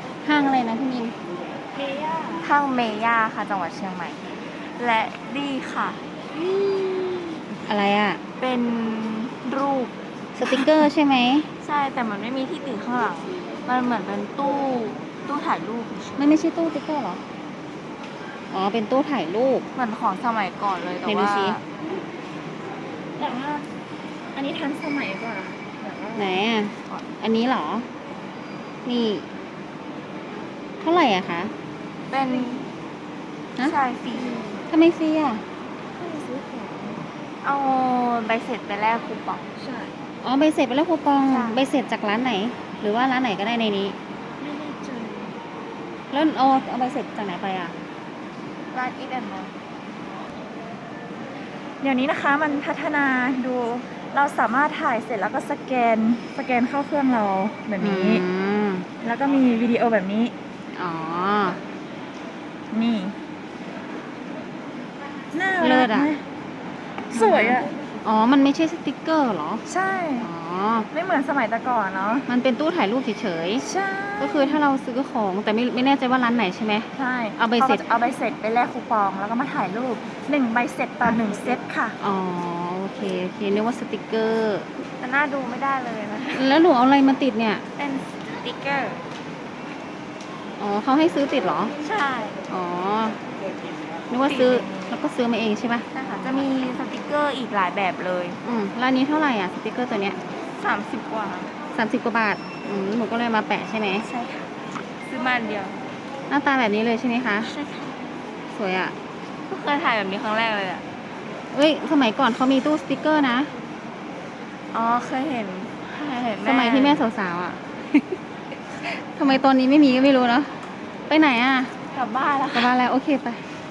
ห้างอะไรนะพี่มินเมย่าห้างเมย่าค่ะจังหวัดเชียงใหม่ และนี่ค่ะ อะไรอะ เป็นรูปสติกเกอร์ใช่ไหม ใช่แต่มันไม่มีที่ติดข้างหลัง มันเหมือนเป็นตู้ตู้ถ่ายรูปมันไม่ใช่ตู้สติกเกอร์เหรอ อ๋อ เป็นตู้ถ่ายรูป เหมือนของสมัยก่อนเลยแต่ไหนดูว่า สิ แต่ว่าอันนี้ทันสมัยกว่าแบบว่าไหนอะ อันนี้เหรอ นี่ เท่าไหร่อะคะ เป็นฮะใช่ฟรีทำไมฟรีอะเอาใบเสร็จไปแลกคูปอง ใช่ อ๋อใบเสร็จไปแล้วคูปองใช่ใบเสร็จจากร้านไหน หรือว่าร้านไหนก็ได้ในนี้ ไม่แน่ใจแล้วเอาเอาใบเสร็จจากไหนไปอะ ร้านอีทแอนด์มอล เดี๋ยวนี้นะคะมันพัฒนาดูเราสามารถถ่ายเสร็จแล้วก็สแกนสแกนเข้าเครื่องเราแบบนี้ อืมแล้วก็มีวิดีโอแบบนี้ อ๋อ นี่น่าเลิรัศกอะไหมสวยอะ อ๋อ มันไม่ใช่สติกเกอร์เหรอ ใช่ อ๋อ ไม่เหมือนสมัยแต่ก่อนเนาะ มันเป็นตู้ถ่ายรูปเฉยใช่ๆก็คือถ้าเราซื้อของแต่ไม่ไม่แน่ใจว่าร้านไหนใช่ไหม ใช่ เอาใบเสร็จขาก็จะเอาใบเสร็จไปแลกคูปองแล้วก็มาถ่ายรูปหนึ่งใบเสร็จต่อหนึ่งเซตค่ะ อ๋อ โอเค โอเคนึกว่าสติกเกอร์ แต่น่าดูไม่ได้เลยนะ แล้วหนูเอาอะไรมาติดเนี่ย เป็นสติกเกอร์ อ๋อเขาให้ซื้อติดเหรอ ใช่ อ๋อนึกว่าซื้อแล้วก็ซื้อมาเองใช่ปะใช่ค่ะ จะมีสติกเกอ ร์อีกหลายแบบเลยอืมแล้วอันนี้เท่าไหร่อะสติกเกอร์ตัวเนี้ย30กว่า สามสิบกว่าบาทอืมหนูก็เลยมาแปะใช่ไหมใช่ค่ะ ซื้อมาอันเดียวหน้าตาแบบนี้เลยใช่ไหมคะใช่ค่ะสวยอะก็เคยถ่ายแบบนี้ครั้งแรกเลยอะเอ้ยสมัยก่อนเขามีตู้สติกเกอร์นะ อ๋อเคยเห็นเคยเห็นสมัยที่แม่สาวๆอะ ทำไมตอนนี้ไม่มีก็ไม่รู้เนาะไปไหนอะกลับบ้านแล้วกลับค่ะ บ้านแล้วโอเคไปบ